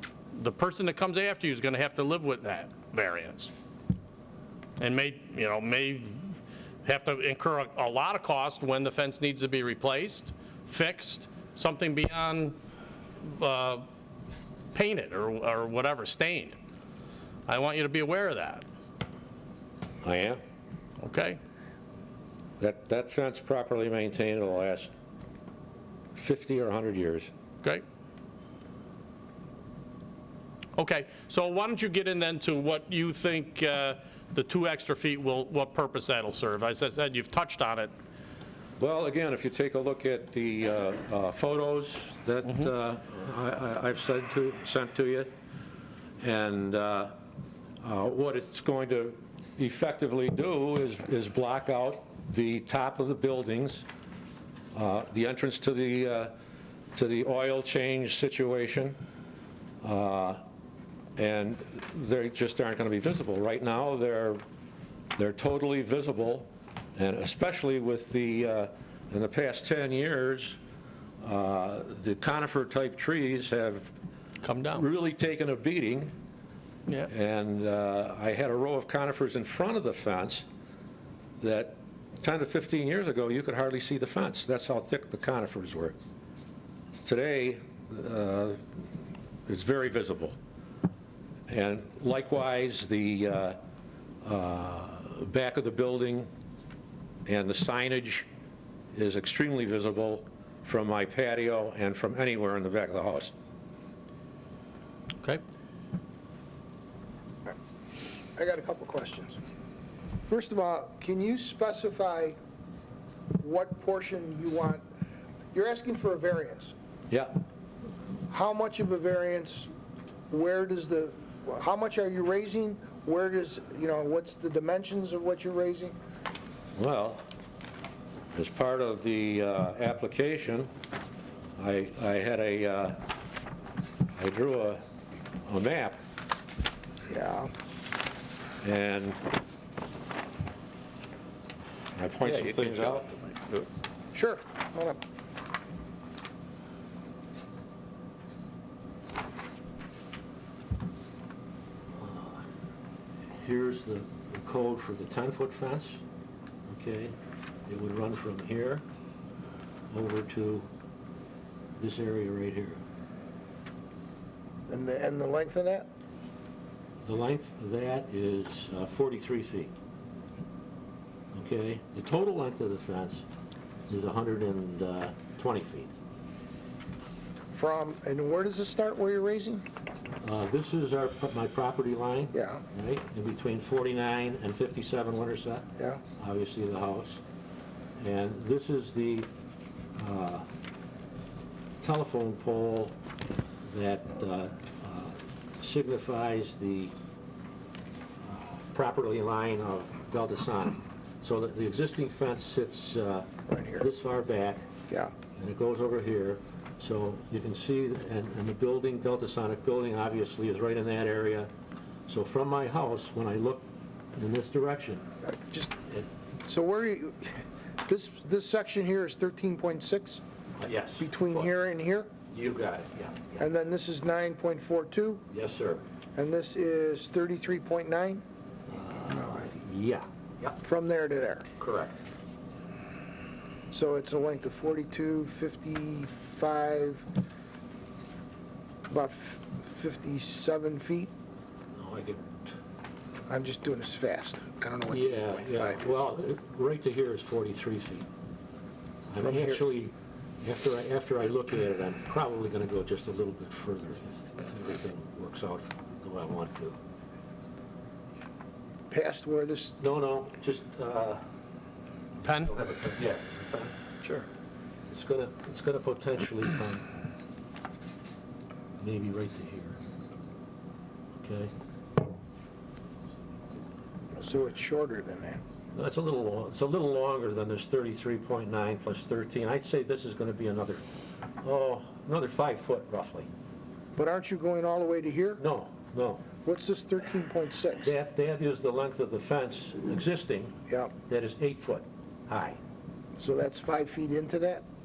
the person that comes after you is going to have to live with that variance. And may, you know, may have to incur a- a lot of cost when the fence needs to be replaced, fixed, something beyond uh, painted or or whatever, stained. I want you to be aware of that, I am. okay? Oh, That, that fence properly maintained will last 50 or 100 years. Okay? Okay, so why don't you get in then to what you think uh, the two extra feet will, what purpose that'll serve? As I said, you've touched on it. Well, again, if you take a look at the uh, uh, photos that uh, I- I- I've sent to, sent to you, and uh, uh, what it's going to effectively do is, is block out the top of the buildings, uh, the entrance to the, uh, to the oil change situation, uh, and they just aren't going to be visible. Right now, they're they're totally visible, and especially with the, uh, in the past 10 years, uh, the conifer-type trees have Come down. really taken a beating, Yeah. and uh, I had a row of conifers in front of the fence that 10 to 15 years ago, you could hardly see the fence. That's how thick the conifers were. Today, uh, it's very visible. And likewise, the uh, uh, back of the building and the signage is extremely visible from my patio and from anywhere in the back of the house. Okay? I got a couple questions. First of all, can you specify what portion you want? You're asking for a variance. Yeah, How much of a variance? Where does the, how much are you raising? Where does, you know, what's the dimensions of what you're raising? well, as part of the uh, application, I, I had a, uh, I drew a, a map, Yeah. and I point Yeah, some you can things show out. Sure. Hold up. Here's the the code for the 10-foot fence, okay? It would run from here over to this area right here. And the, and the length of that? The length of that is uh, 43 feet, okay? The total length of the fence is 120 uh, feet. From, and where does it start, where you're raising? Uh, This is our, my property line. Yeah. Right, in between 49 and 57 Winterset. Yeah. obviously the house. And this is the uh, telephone pole that uh, uh, signifies the uh, property line of Delta Sonic. So that the existing fence sits uh, Right here. this far back, Yeah. and it goes over here. So you can see, and and the building, Delta Sonic building, obviously, is right in that area. So from my house, when I look in this direction, Uh, Just, it so where you, this, this section here is 13.6 Yes. between here and here? You got it, yeah, yeah. And then this is 9.42, Yes, sir. and this is 33.9, Yeah. Yep. from there to there. Correct. So it's a length of 42, 55, about f- 57 feet. No, I get, I'm just doing this fast. I don't know what yeah, yeah. 2.5 is. Well, it- right to here is 43 feet. I'm From here. actually, after I, after I look at it, I'm probably going to go just a little bit further if if everything works out the way I want to. Past where this, No, no, just, uh, Pen? yeah. sure. It's going to, it's going to potentially come maybe right to here. Okay? So it's shorter than that. No, It's a little, lo- it's a little longer than this 33.9 plus 13. I'd say this is going to be another, oh, another five foot roughly. But aren't you going all the way to here? No, no. What's this 13.6? That, that is the length of the fence existing. Yep. That is eight foot high. So that's five feet into that?